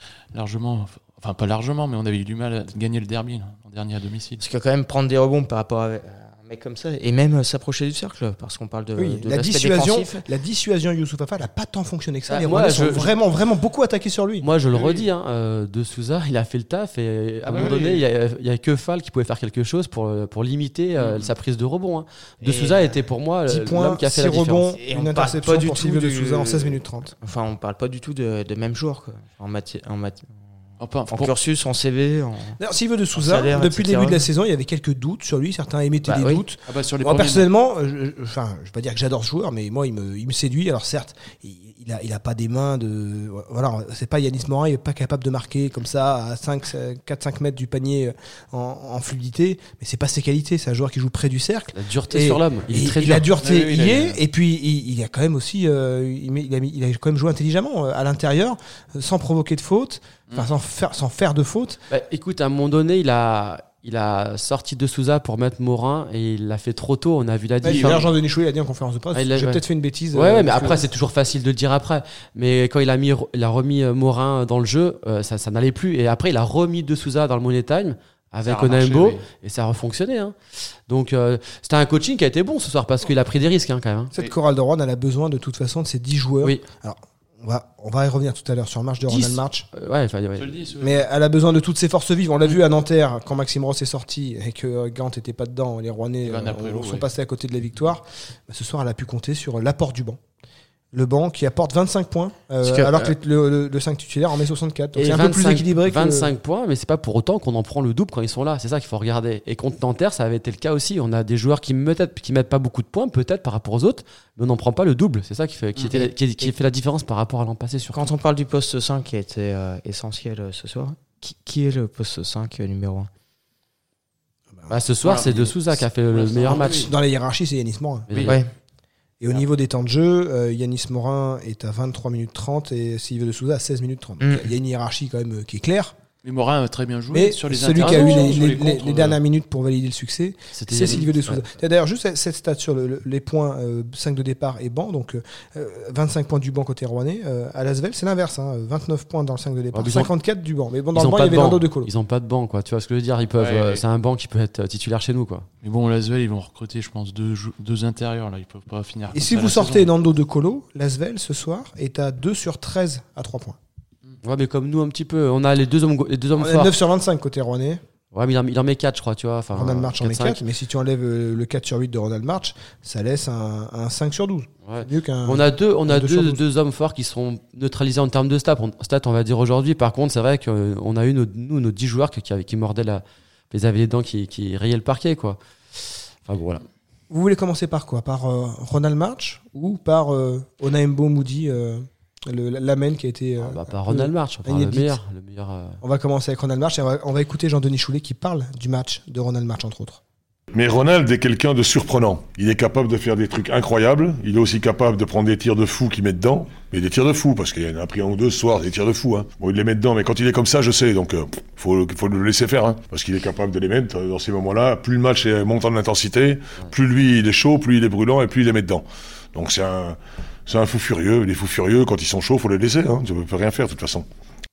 largement, enfin pas largement, mais on avait eu du mal à gagner le derby là, l'an dernier à domicile. Parce que quand même prendre des rebonds par rapport à à un mec comme ça et même euh, s'approcher du cercle parce qu'on parle de, Oui, euh, de la l'aspect dissuasion, défensif. la dissuasion Youssouf Afal n'a pas tant fonctionné que ça. Ah, les moi, Rouennais je- sont vraiment, vraiment beaucoup attaqués sur lui. Moi, je le Oui. redis, hein, euh, De Souza, il a fait le taf et à un Ah moment oui. donné, il y a- il n'y a, que Fall qui pouvait faire quelque chose pour, pour limiter euh, Mhm. sa prise de rebond. hein. De Et, Souza euh, était pour moi 10 le- points, l'homme qui a fait 6 la différence. rebonds, différence. Et on une parle interception pas du pour tout Sylvio de du- Souza en 16 minutes 30. Enfin, on parle pas du tout de, de même joueur quoi. En, mati- en, mati- Enfin, en pour- cursus, en CV, en. D'ailleurs, Sylvio de Souza, salaire, depuis le etc. début de la saison, il y avait quelques doutes sur lui. Certains émettaient Bah des oui. doutes. ah bah, sur les Moi, premiers- personnellement, euh, je- je- enfin, je vais pas dire que j'adore ce joueur, mais moi, il me, il me séduit. Alors, certes, il, il a, il a pas des mains de, voilà, c'est pas Yanis Morin, il est pas capable de marquer comme ça à 5, 4, 5 mètres du panier euh, en, en fluidité, mais c'est pas ses qualités. C'est un joueur qui joue près du cercle. La dureté Et- sur l'homme, il Et est très La dur. dureté Ah Oui, oui, y il a- est, et puis il, il a quand même aussi, euh, il, met- il a, mis- il a quand même joué intelligemment euh, à l'intérieur, euh, sans provoquer de faute, Mm. enfin, sans faire, sans faire de faute. Bah, écoute, à un moment donné, il a, il a sorti De Souza pour mettre Morin et il l'a fait trop tôt. On a vu la D'ailleurs, différence. Jean-Denis Chouet a dit en conférence de presse, Ah, il j'ai a- ouais. peut-être fait une bêtise. Ouais, euh, ouais, mais parce que- après, c'est toujours facile de le dire après. Mais quand il a, mis, il a remis euh, Morin dans le jeu, euh, ça, ça n'allait plus. Et après, il a remis De Souza dans le Money Ça Time avec a marché, Onaimbo oui. et ça a refonctionné. hein. Donc, euh, c'était un coaching qui a été bon ce soir parce qu'il a pris des risques hein, quand même. hein. Cette Et- chorale de Rouen, elle a besoin de toute façon de ses 10 joueurs. Oui. Alors, on va, on va y revenir tout à l'heure sur le match de 10. Ronald March. Euh, ouais, enfin, ouais. Je le dis, ce- Mais elle a besoin de toutes ses forces vives. On l'a vu à Nanterre, quand Maxime Ross est sorti et que euh, Gant n'était pas dedans, les Rouennais Et Van euh, Aprelo, sont ouais. passés à côté de la victoire. Bah, ce soir, elle a pu compter sur euh, l'apport du banc. Le banc qui apporte 25 points, euh, Parce que, alors que le, le- le 5 titulaire en met 64. Donc Et c'est un peu plus équilibré que 25 points, mais c'est pas pour autant qu'on en prend le double quand ils sont là. C'est ça qu'il faut regarder. Et contre Nanterre, ça avait été le cas aussi. On a des joueurs qui mettent, qui mettent pas beaucoup de points, peut-être par rapport aux autres, mais on n'en prend pas le double. C'est ça qui fait, qui Mhm. était- qui- qui fait la différence par rapport à l'an passé. Sur Quand on parle du poste 5 qui a été euh, essentiel euh, ce soir, qui, qui est le poste 5 euh, numéro 1 Bah, ce soir, Voilà. c'est De Souza qui a fait le Oui. meilleur Oui. match. Dans la hiérarchie, c'est Yanis Morin. Mais- Ouais. Et au niveau des temps de jeu, euh, Yanis Morin est à 23 minutes 30 et Sylvio de Souza à 16 minutes 30. Donc, Mm. Il y a une hiérarchie quand même euh, qui est claire. mais Morin a très bien joué Mais sur les celui qui a eu les, interventions, sur les- les- contres, les euh, dernières minutes pour valider le succès, C'était- c'est Sylvio de Souza. Ouais. Et D'ailleurs, juste cette stat sur le- le- les points 5 de départ et banc, donc euh, 25 points du banc côté rouennais. euh, à Lasvel, c'est l'inverse, hein, 29 points dans le 5 de départ, Ah, mais ils ont- 54 du banc. Mais bon, dans Ils le ont banc, il pas y de avait banc. Nando de Colo. Ils ont pas de banc, quoi. Tu vois ce que je veux dire Ils peuvent. Ouais, euh, ouais. C'est un banc qui peut être euh, titulaire chez nous, quoi. Mais bon, Lasvel, ils vont recruter, je pense, deux, jou- deux intérieurs là. Ils peuvent pas finir. Et comme si ça vous la sortez saison. Nando de Colo, Lasvel ce soir est à 2 sur 13 à 3 points. Ouais, mais comme nous un petit peu, on a les deux hommes, go- les deux hommes On est à forts. 9 sur 25 côté rouennais. Ouais, mais il en, il en met 4 je crois, tu vois. Enfin, Ronald March en met 4-5. 4, mais si tu enlèves euh, le 4 sur 8 de Ronald March, ça laisse un, un 5 sur 12. Ouais. Mieux qu'un. On a deux, on a deux sur deux, douze. deux hommes forts qui sont neutralisés en termes de stats. On, stats, on va dire aujourd'hui. Par contre, c'est vrai qu'on a eu nos, nous nos 10 joueurs qui, qui, avaient- qui mordaient la, les avaient les dents, qui, qui rayaient le parquet, quoi. Enfin bon, Euh, voilà. Vous voulez commencer par quoi Par euh, Ronald March ou par euh, Onaembo Moody, euh, le- la- l'amen qui a été. euh, Ah, bah, un par peu- Ronald March, enfin, un le inédit. meilleur, le meilleur. euh, On va commencer avec Ronald March et on va, on va écouter Jean-Denis Choulet qui parle du match de Ronald March, entre autres. Mais Ronald est quelqu'un de surprenant. Il est capable de faire des trucs incroyables. Il est aussi capable de prendre des tirs de fou qu'il met dedans. Mais des tirs de fou, parce qu'il y en a pris un ou deux ce soir, des tirs de fou. Hein. Bon, il les met dedans, mais quand il est comme ça, je sais. Donc, euh, pff, faut, faut le laisser faire. Hein, parce qu'il est capable de les mettre euh, dans ces moments-là. Plus le match est montant de l'intensité, plus lui, il est chaud, plus il est brûlant, et plus il les met dedans. Donc, c'est un, c'est un fou furieux. Les fous furieux, quand ils sont chauds, faut les laisser. Hein. Tu ne peux rien faire, de toute façon.